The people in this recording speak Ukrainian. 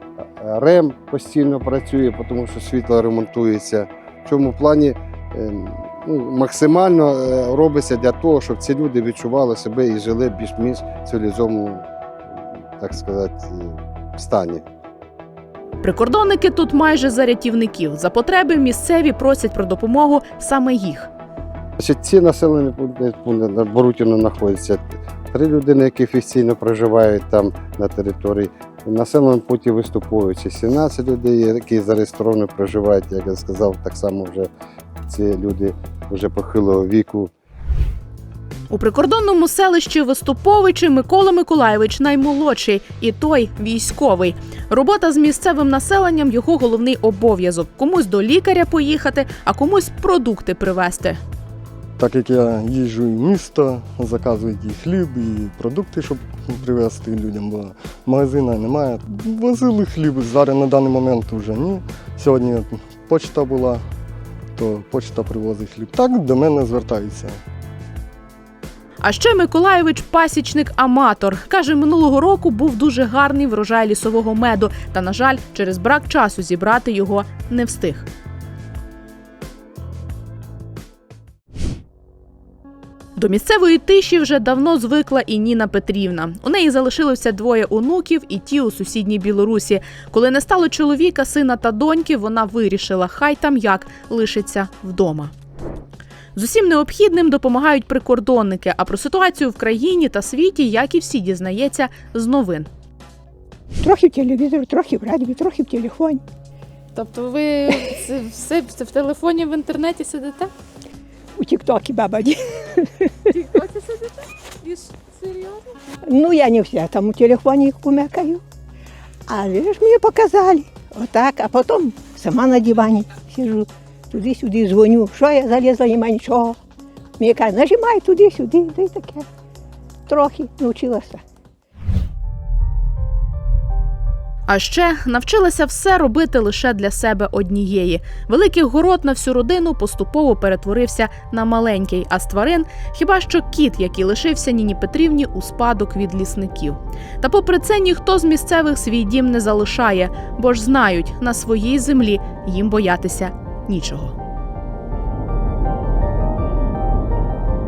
РЕМ постійно працює, тому що світло ремонтується. В цьому плані е, ну, максимально е, робиться для того, щоб ці люди відчували себе і жили в більш-менш цивілізованому, так сказати, стані. Прикордонники тут майже за рятівників. За потреби місцеві просять про допомогу саме їх. Ці населені пункти на Борутіно знаходяться три людини, які офіційно проживають там на території. Населеному пункті виступовуючи 17 людей, які зареєстровані проживають, як я сказав, так само вже ці люди вже похилого віку. У прикордонному селищі Виступовичі Микола Миколаєвич наймолодший, і той військовий. Робота з місцевим населенням його головний обов'язок. Комусь до лікаря поїхати, а комусь продукти привезти. Так як я їжджу в місто, заказую і хліб, і продукти, щоб привезти людям, бо магазина немає. Возили хліб, зараз на даний момент вже ні. Сьогодні почта була, то почта привозить хліб. Так до мене звертаються. А ще Миколаєвич пасічник-аматор. Каже, минулого року був дуже гарний врожай лісового меду, та, на жаль, через брак часу зібрати його не встиг. До місцевої тиші вже давно звикла і Ніна Петрівна. У неї залишилося двоє онуків і ті у сусідній Білорусі. Коли не стало чоловіка, сина та доньки, вона вирішила, хай там як лишиться вдома. З усім необхідним допомагають прикордонники. А про ситуацію в країні та світі, як і всі, дізнається з новин. Трохи в телевізорі, трохи в радіо, трохи в телефоні. Тобто, ви все в телефоні в інтернеті сидите? У Тіктокі баба. ні. Тіктоці сидите? Серйозно? Ну, я не вся там у телефоні кумекаю. Але ж мені показали. Отак, а потім сама на дивані сижу, туди-сюди дзвоню. Що я залізла, нема нічого. Мені кажуть, нажимай туди-сюди, да й таке. Трохи навчилася. А ще навчилася все робити лише для себе однієї. Великий город на всю родину поступово перетворився на маленький, а з тварин хіба що кіт, який лишився Ніні Петрівні у спадок від лісників. Та попри це ніхто з місцевих свій дім не залишає, бо ж знають, на своїй землі їм боятися нічого.